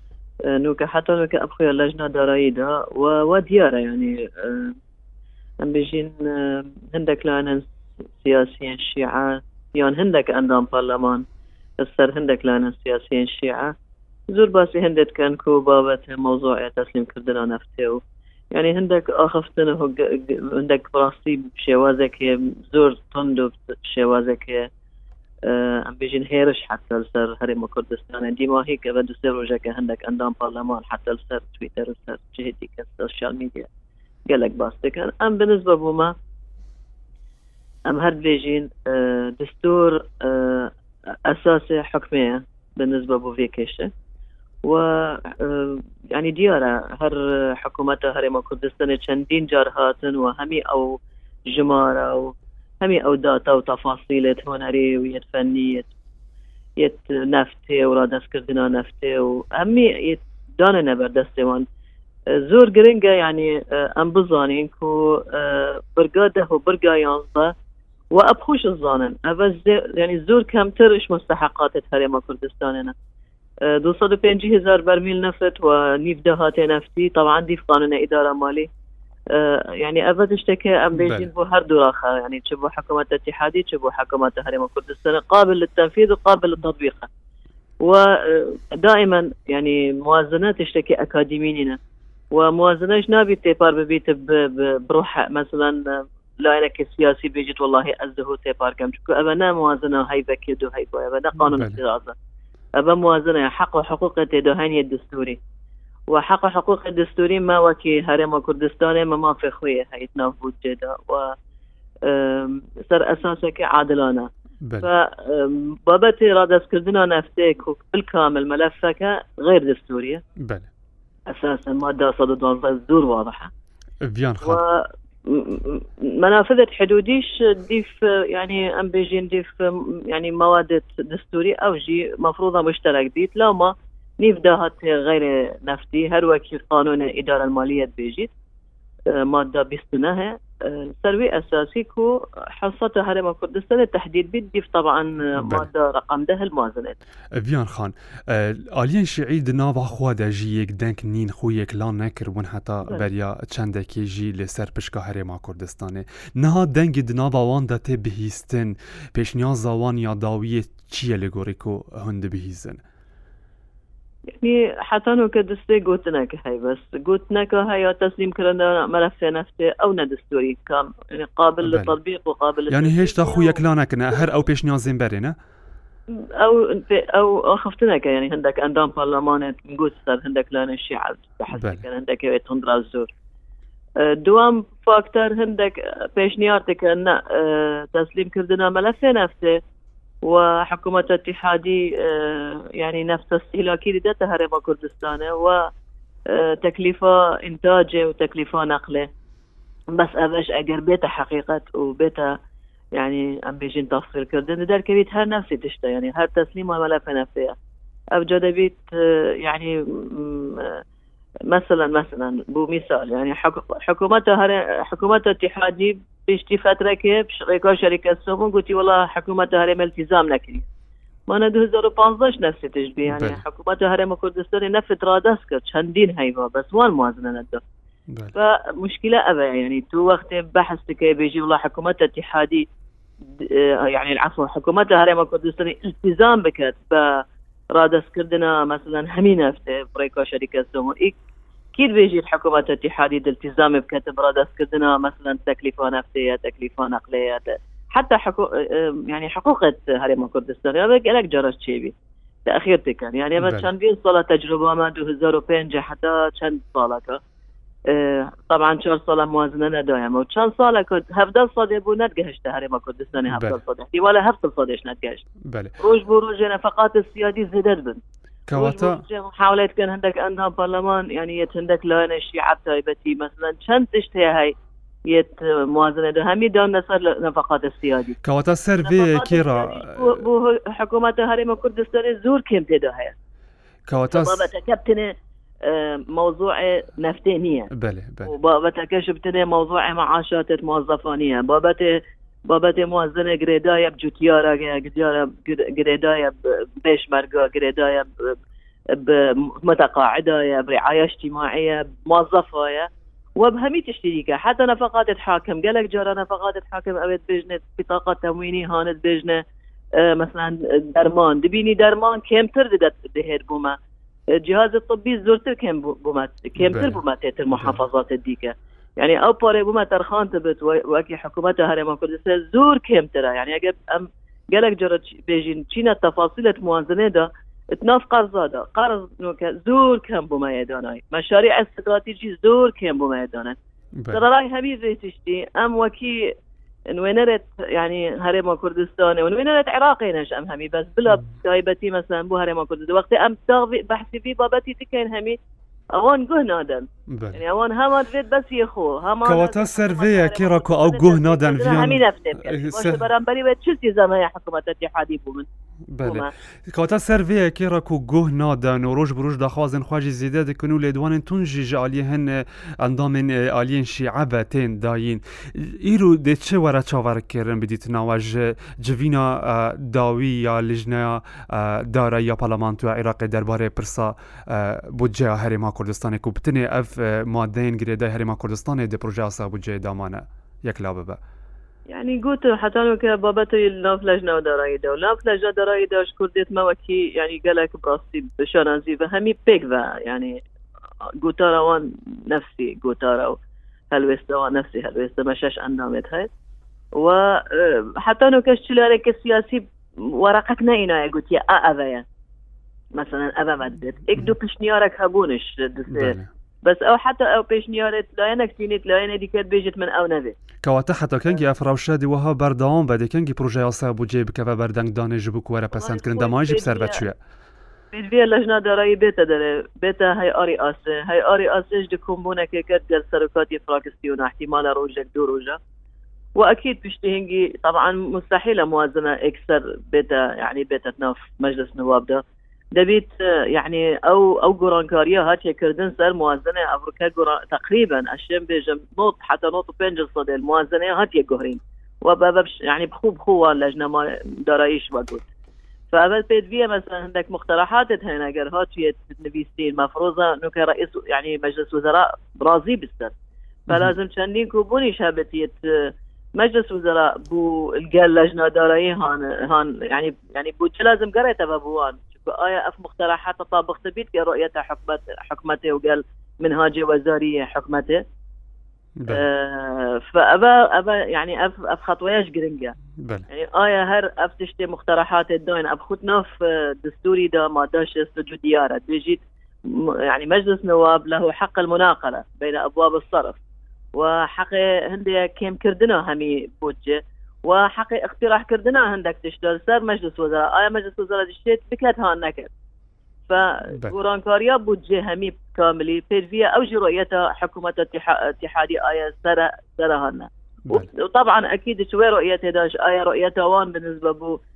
نوكا حتى نوكا أبخي اللجنة درايدا وديارة يعني. أم بيجين هندك لانن سياسيين الشيعة يان هندك أندام برلمان السر هندك لانن سياسيين الشيعة زور باسي هندت كان كو بابت موضوع تسليم كردنا نفته یعنی هەندێک ئاخفتن هەندێک ڕاستی شێوازێک زۆر تند و شێوازێک ئەم بژین هێرش حتا سەر هەرێمە کوردستانە. دیماهی کە بە دوسێ ڕۆژەکە هەندێک ئەندام پارلەمان حتا سەر تویتەر سەر جهێتی کە سوشال میدیا گەلک باستەکەن. ئەم بنز بە بوومە ئەم هەر بێژین دستور ئەساسی حکمەیە بنز بە بۆ ێکێشە و يعني ديارة هر حكومتها هرما كردستان چندين جار هاتن و أو جمارة و همي أو داتا و تفاصيل هنري و يت يت نفتي و رادس كردنا نفتي و نبر دستوان زور گرنگه يعني ام بزانين كو برقاده و برقا يانزه و ابخوش الظانن يعني زور كمتر اش مستحقات هرما كردستاننا 250 هزار برميل نفط ونيف دهات نفتي طبعا دي في قانون إدارة مالي يعني أبد اشتكى أم بيجين بو هر دوراخة يعني تشبو حكومة اتحادي تشبو حكومة هرم كردستان قابل للتنفيذ وقابل للتطبيق ودائما يعني موازنات تشتكي أكاديميين وموازنة نابي تيبار ببيت بروح مثلا لا انك سياسي بيجت والله ازهو تيبار كم ابنا موازنه هاي بكيدو هاي ابنا قانون الدراسه أبا موازنة حق وحقوق تدهاني الدستوري. وحق حقوق الدستوري ما وكي هرم كردستان ما ما في خوية هاي تنافود جدا. و عادلانة. فبابتي رادس كردنا نفتيك بالكامل ملفك غير دستورية بله. أساسا مادة صدد الزور واضحة. فيان خان. منافذة حدوديش ديف يعني أم بيجي نديف يعني مواد دستوري أو جي مفروضة مشترك بيت لا ما نيف غير نفتي هر وكي قانون الإدارة المالية بيجيت مادة بيستناها. ثروي اساسي كو حصه هرم كردستان التحديد بالديف طبعا ماده رقم ده الموازنات بيان خان الين شيعي دنا واخوا دجيك دنك نين خويك لا نكر ون حتى بريا چندكي جي لسر پشكا هرم كردستاني نها دنگ دنا وان دته بهيستن پيشنيا زوان يا داويه چيه لگوريكو هند بهيزن یعنی حتانۆ کە دەستێ گوتنەکە هەی بەست گوتنەکە هەیە تەسلیم کردنەوە مەرەفێ نەفتێ ئەو نەدەستوری کام. قابل لە تەبیق و قابل یعنی هێشتا خو یەکلانەکنە هەر ئەو پێشنیازیم بەرێنە ئەو ئەو خفتنەکە یعنی هەندێک ئەندام پارلەمانێت گوت سەر هەندێک لانە شیعب هەندێکەوێت تندرا زۆر دوام فاکتەر هەندێک پێشنیارتەکە تەسلیم کردنە مەلەفێ نەفتێ وحكومة اتحادي يعني نفس استهلاكي لدتها هرم كردستان وتكلفة إنتاجه وتكلفة نقله. بس أبش أجر بيتا حقيقة وبيتا يعني أم بيجين تفصيل كردن در كبيت هر نفسي تشتا يعني هر تسليم وملف نفسية أبجد بيت يعني مثلا مثلا بو مثال يعني حكومة حكومة اتحادي بيشتي فترة كيف ريكا شركة سومون قلتي والله حكومة هرم التزام نكري ما أنا 2015 نفسي تشبيه يعني. حكومة هرم كردستان نفت رادس كرد چندين هيبا بس وان موازنة ندو فمشكلة أبا يعني تو وقت بحث كي بيجي والله حكومة اتحادي يعني العفو حكومة هرم كردستان التزام بكت رادس كردنا مثلا همين نفته بريكا شركة سومون إيك أكيد بيجي الحكومة الاتحادية الالتزام بكتب رادس كردنا مثلا تكلفه نفسيه تكلفه نقليه حتى حقوق يعني حقوق هرم كردستان هذا لك جرس شيبي تأخير تكن. يعني كان في صلاة تجربة ما 2005 حتى كان صالة طبعا چهار سال موازنه ندایم و چند سال که هفده سال بو ندگهشته هرم کردستان هفده سال. احتمال هفت سالش ندگهشت بله. روز بو روز نفقات السيادي زدت بن كواتا محاولات كان عندك عندها برلمان يعني يت عندك لان الشيعة تايبتي مثلا شن تشتهي هاي يت موازنة ده همي دون نصر نفقات السيادي كواتا سيرفي كيرا بو حكومة هرم كردستان زور كم تدو هاي كواتا بابا كابتن موضوع نفتينية بله بله. وبابا كشبتني موضوع معاشات موظفانية بابا بابت موازنه گریدای بجوتیارا گریدای بيشمرقة گریدای بمتقاعدة برعاية اجتماعية موظفة وبهمي تشتريكا حتى نفقات تحاكم قالك جرى نفقات تحاكم أبد بجنة بطاقة تمويني هانت بجنة آه مثلا درمان. دبيني درمان كم ترددت دهير بوما الجهاز الطبي زرت كم بوما كم تر بوما تيت المحافظات الديكا يعني أو بوري بوما ترخان تبت وكي حكومتها هرم كردستان زور كم ترى. يعني اجب أم قالك جرى بيجين تشينا تفاصيل موازنة ده تناف قرضادا قرض نوكا زور كم يداناي. مشاريع استراتيجي زور كم يداناي. ترى راي همي زي تشتي أم وكي نوينرت يعني هرم كردستان ونوينرت عراقي ام همي بس بلا تايبتي مثلا بو هرم كردستان وقت أم تغفي بحثي في بابتي تكين همي أوان گوه نادن يعني اوان همان فيت بس يخو همان كواتا سيرفيا كيراكو او گوه نادن فيان همي نفتم باش برانبري بيت شلتي زمان حكومة اتحادي بومن بله. کاتا سروی که را کو گوه نادن و روش بروش دخوازن خواجی زیده دکن و لیدوان تون جیج آلی هن اندامن آلین شیعه بتین داین. ایرو ده چه وره چاور کرن بدیت؟ نواج جوینا داوی یا لجنه داره یا پارلمانتو عراق درباره پرسا بودجه هرما کردستان کو بتنه اف کردستان ده پروژه اسا بودجه دامانه یک لابه به يعني قلت حتى لو بابتي الناف لجنة ودراي دو لاف لجنة دراي دوش كرديت ما وكي يعني قالك براسي بشانازي فهمي بيك يعني قلت وان نفسي قلت هلوستا وان نفسي هلوستا مشاش اندامت هاي وحتى لو كاش عليك السياسي ورقتنا اينا قلت يا أذا مثلا أذا مدت اكدو بشنيارك هبونش بس أو حتى أو پێشنیارێت لایەنە کتینێت لایەنە دیکەت بێژێت من ئەو نەبێ کەواتە حتەکەنگی ئەفراوشەدی وەها بەردەوام بە دەکەنگی پروۆژه یاسا بجێ بکەوە بەردەنگ دانێژ بوو وەرە پەسەندکردن دەماژی بسەر بەچوێ پێویە لەژنا دارایی بێتە دەرێ بێتە هەی ئاری ئاسێ هەی ئاری ئاسێش دکۆمبوونەکە کرد گەر سەرکاتی فراکستی و احتیمالە ڕۆژێک دو ڕۆژە وأكيد بيشتهنجي طبعا مستحيل موازنة أكثر بيتا يعني بيتا ناف مجلس نواب ده. دەبیت يعني أو أو گۆڕانکاریە هاتیە کردن سەر موازنە ئەفریقا تقریبا ئەشێم بێژم نوت حتى نوت پێنج سەد موازنەیە هاتیە گۆڕین و بەبش يعني بخوب بخوة لجنة دارایش وقت فأبد بيت فيها مثلا عندك مقترحات هنا قال هاتية نبيستين مفروضة نوك رئيس يعني مجلس وزراء راضي بالسر فلازم شنين كوبوني شابتية مجلس وزراء بو قال لجنة دارایی هان هان يعني يعني بو لازم قريتها بابوان؟ أف مقترحات تطابق تبيت رؤية حكمت حكمته وقال منهاجة وزارية حكمته. آه فأبا أبا يعني أف أف خطوياش قرنجة يعني آية هر أف تشتي مقترحات الدوين أب خطنا في دستوري دا ما داش سجود ديارة. بيجيت يعني مجلس نواب له حق المناقلة بين أبواب الصرف. وحق هندي كيم كردنا همي بوجه. وحقي اقتراح كردنا عندك تشتغل. سر مجلس وزراء. آية مجلس وزراء دشتيت بكت هان نكر فورانكاريا بودجي همي كاملي. بيرفيا أو جي رؤيتها حكومة اتحادي آية سر سر هانا وطبعا أكيد شوي رؤيتها داش. آية رؤيتها وان بالنسبة بو